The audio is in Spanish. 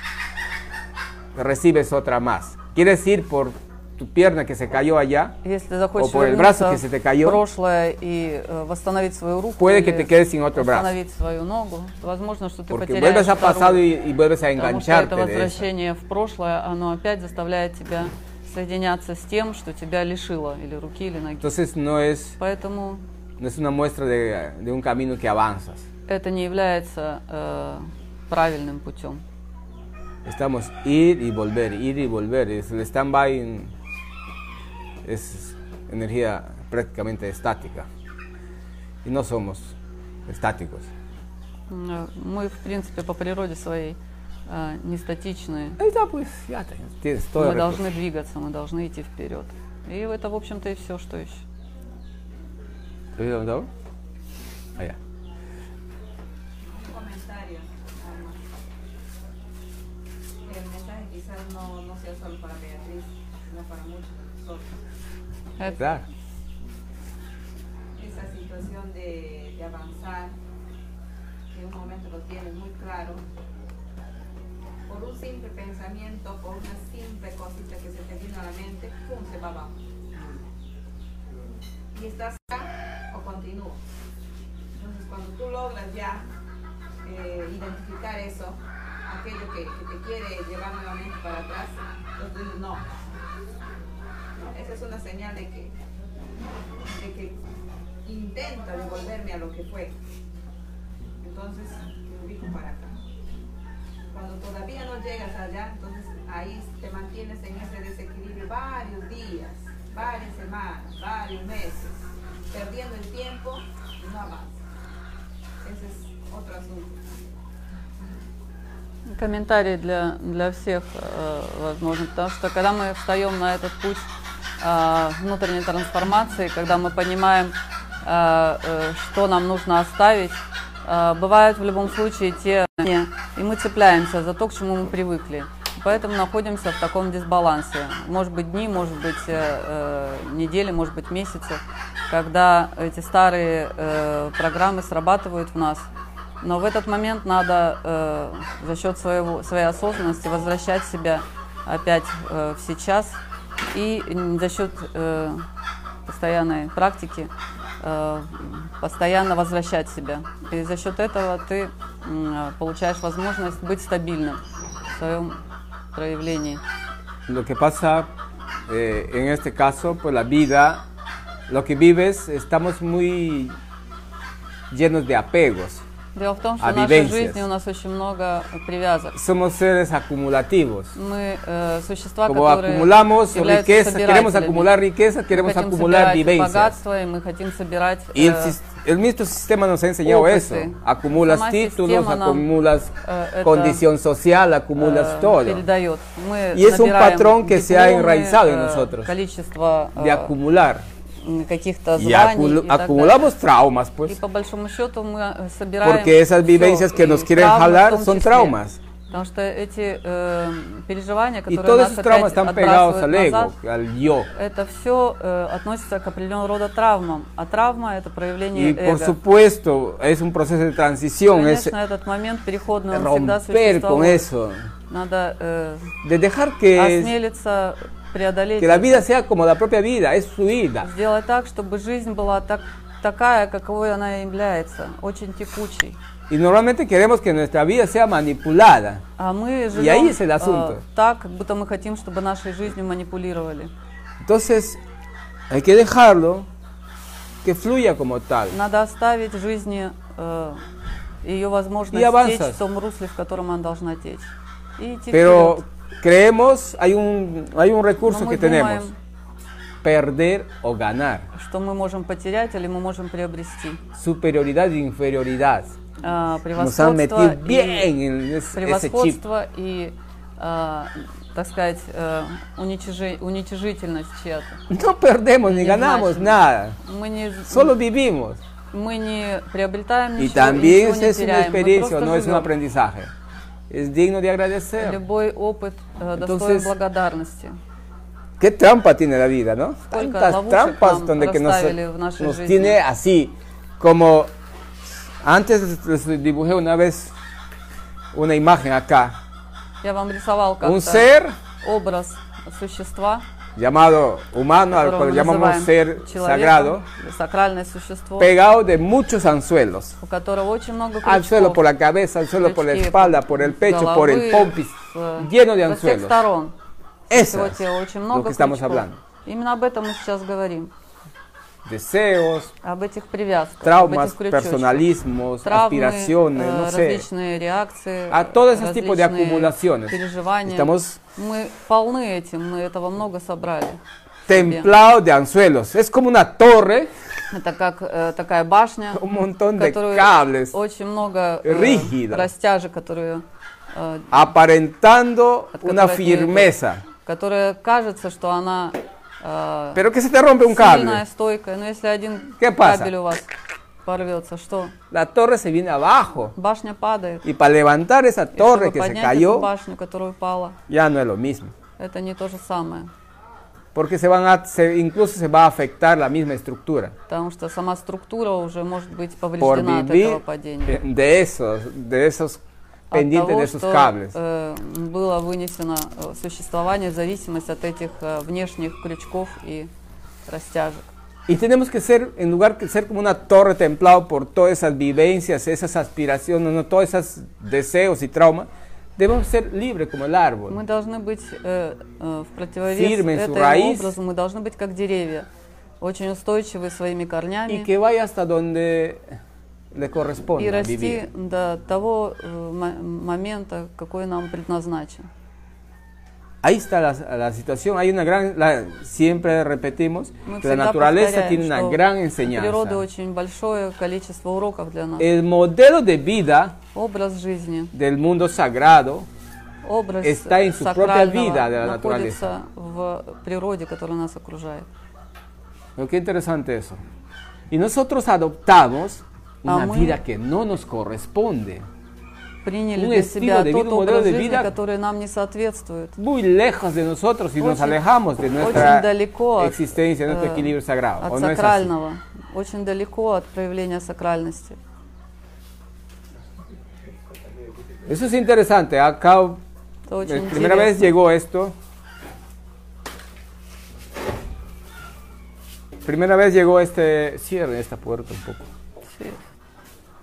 recibes otra más. ¿Quieres ir por tu pierna que se cayó allá? Если ты захочешь O por el вернуться brazo que se te cayó. в прошлое и э, восстановить свою руку, Puede que или te quedes sin otro brazo. восстановить свою ногу, возможно, что ты Porque потеряешь vuelves a вторую. pasado y, y vuelves a Потому что это engancharte de eso. возвращение в прошлое, оно опять заставляет тебя соединяться с тем, что тебя лишило или руки, или ноги. Entonces no es Поэтому no es una muestra de, de un camino que avanzas. это не является э, правильным путем. Estamos ir y volver, ir y volver. Es el stand-by en- es energía prácticamente estática. Y no somos estáticos. М, э, Мы, в принципе, по природе своей э, не статичные. Ahí está, pues, ya te- tienes todo. Мы el recurso. должны двигаться, мы должны идти вперед. И это, в общем-то, и все, что еще. ¿Te doy un dado? Allá. comentario. nada más. El mensaje quizás no, no sea solo para Beatriz, sino para muchos de nosotros. Это- Claro. Esa situación de, de avanzar, que en un momento lo tienes muy claro, por un simple pensamiento, por una simple cosita que se te vino a la mente, ¡pum! se va abajo. Y estás acá o continúo. Entonces, cuando tú logras ya eh, identificar eso, aquello que, que te quiere llevar nuevamente para atrás, entonces dices, no. No, Esa es una señal de que, de que intenta devolverme a lo que fue. Entonces, me ubico para acá. Cuando todavía no llegas allá, entonces ahí te mantienes en ese desequilibrio varios días, varias semanas, varios meses, perdiendo el tiempo y no avanzas. Ese es otro asunto. Комментарий для, для всех э, возможен, потому что когда мы встаем на этот путь э, внутренней трансформации, когда мы понимаем, э, э, что нам нужно оставить, э, бывают в любом случае те внимание, и мы цепляемся за то, к чему мы привыкли. Поэтому находимся в таком дисбалансе. Может быть дни, может быть э, э, недели, может быть месяцы, когда эти старые э, программы срабатывают в нас. Но в этот момент надо э, за счет своего, своей осознанности возвращать себя опять э, в сейчас и м, за счет э, постоянной практики э, постоянно возвращать себя. И за счет этого ты м, получаешь возможность быть стабильным в своем проявлении. Lo que pasa eh, en este caso, pues la vida, lo que vives, estamos muy llenos de apegos. Дело в том, что А в нашей vivencias? жизни у нас очень много привязок. Somos seres acumulativos. Мы э, существа, Como которые acumulamos являются riqueza, queremos собирателями. acumular riqueza, мы queremos хотим acumular собирать vivencias. богатство, и мы хотим собирать Y el, э, sis- el mismo sistema nos ha enseñado eso. Опыты. Acumulas Сама títulos, система нам, acumulas э, это, condición social, acumulas э, todo. передает. Мы Y es un набираем patrón que se ha дипломы, enraizado en э, nosotros. Количество э, De acumular. м, каких-то eh, Y званий acumul- и так далее. acumulamos traumas, И pues. по большому счету мы э, собираем Porque esas всё, vivencias que и nos quieren травмы в jalar том son числе. traumas. Потому что эти э, переживания, Y которые todos нас esos traumas опять están pegados al отбрасывают ego, назад, al yo. это все относится к определенного рода травмам. А травма это проявление Y por эго. supuesto, es un proceso de transición, es Конечно, этот момент переходный он всегда romper con существует. eso, Надо э, de dejar que, осмелиться преодолеть, Э, que la vida это, sea como la propia vida, es fluida. сделать так, чтобы жизнь была так, такая, каковой она является, очень текучей. Y normalmente queremos que nuestra vida sea manipulada. А мы Y ahí es el живем asunto. э, так, как будто мы хотим, чтобы нашей жизнью манипулировали. Entonces, hay que dejarlo que fluya como tal. Надо оставить жизни э, ее возможность И avanzas. течь в том русле, в котором она должна течь. И идти Pero вперед. creemos, hay un, hay un recurso Но que мы tenemos, думаем, perder o ganar, что мы можем потерять или мы можем приобрести. superioridad e inferioridad. А, Nos han превосходство metido и, bien en es- ese chip. превосходство и а, так сказать, э, уничижи- уничижительность чья-то. No perdemos ni Однозначно. ganamos nada, Мы не, solo vivimos. мы не приобретаем Y ничего, и también ничего не es una теряем, мы experiencia, просто no es un живем. aprendizaje. Es digno de agradecer. Любой опыт э, Entonces, достоин благодарности. Qué trampa tiene la vida, ¿no? Сколько Tantas ловушек trampas нам donde que nos, расставили в нашей nos жизни. tiene así, como antes les dibujé una vez una imagen acá, Я вам рисовал un как-то ser образ существа, llamado humano, al которого cual мы llamamos называем ser sagrado, человеком, или сакральное существо, pegado de muchos anzuelos. у которого очень много Al suelo крючков. por la cabeza, al suelo por la крючки espalda, por el с pecho, por el головы, pompis, с- lleno de со всех anzuelos. сторон. Eso Всего es тела очень lo много que estamos крючков. hablando. Именно об этом мы сейчас говорим, Deseos, об этих привязках, об traumas, этих крючочках. personalismos, Травмы, aspiraciones, э, no sé. различные реакции, А todo ese tipo de различные acumulaciones. переживания. Estamos Мы полны этим, мы этого много собрали. в себе. templado de anzuelos. Es como una torre, Это как э, такая башня, un montón de которую cables, очень много э, rígida. растяжек, которые, э, aparentando от una которых не идут. firmeza. которая кажется, что она э, Pero que se te rompe un сильная, cable. стойкая. Но если один ¿Qué pasa? кабель у вас порвется, что? La torre se viene abajo. Башня падает. Y para levantar esa И torre чтобы que se поднять эту cayó, башню, которая упала, ya no es lo mismo. это не то же самое. Porque se van a, se- incluso se va a afectar la misma estructura. Потому что сама структура уже может быть Por повреждена от vivir этого падения. de esos, de esos От pendientes de того, esos что cables. э, было вынесено э, существование в зависимость от этих э, внешних крючков и растяжек. Y tenemos que ser, en lugar de ser como una torre templado por todas esas vivencias, esas aspiraciones, no, todos esos deseos y traumas, debemos ser libres como el Мы árbol. должны быть э, э, в противовес Firmes, этому raíz. образу, мы должны быть как деревья, очень устойчивы своими Y корнями que vaya hasta donde le и corresponde расти vivir. до того э, мо- момента, какой нам предназначен. Ahí está la, la situación. Hay una gran, la- siempre repetimos Мы que la всегда naturaleza повторяем, tiene una что gran у природы enseñanza. очень большое количество уроков для нас. El modelo de vida Образ жизни, del mundo sagrado образ Está en su propia сакрального vida de la находится в природе, которая нас окружает. Pero qué interesante eso. Y nosotros adoptamos una Amor. vida que no nos corresponde. приняли Un для estilo себя de тот vida, un modelo образ de жизни, vida. который нам не соответствует. muy lejos de nosotros y nos Очень- alejamos de Очень nuestra далеко от, existencia, de nuestro э, equilibrio sagrado. от ¿o no es así? сакрального. Очень далеко от проявления сакральности. Eso es interesante. Acá la Это очень primera vez интересно. llegó esto. Primera vez llegó este cierre esta puerta un poco.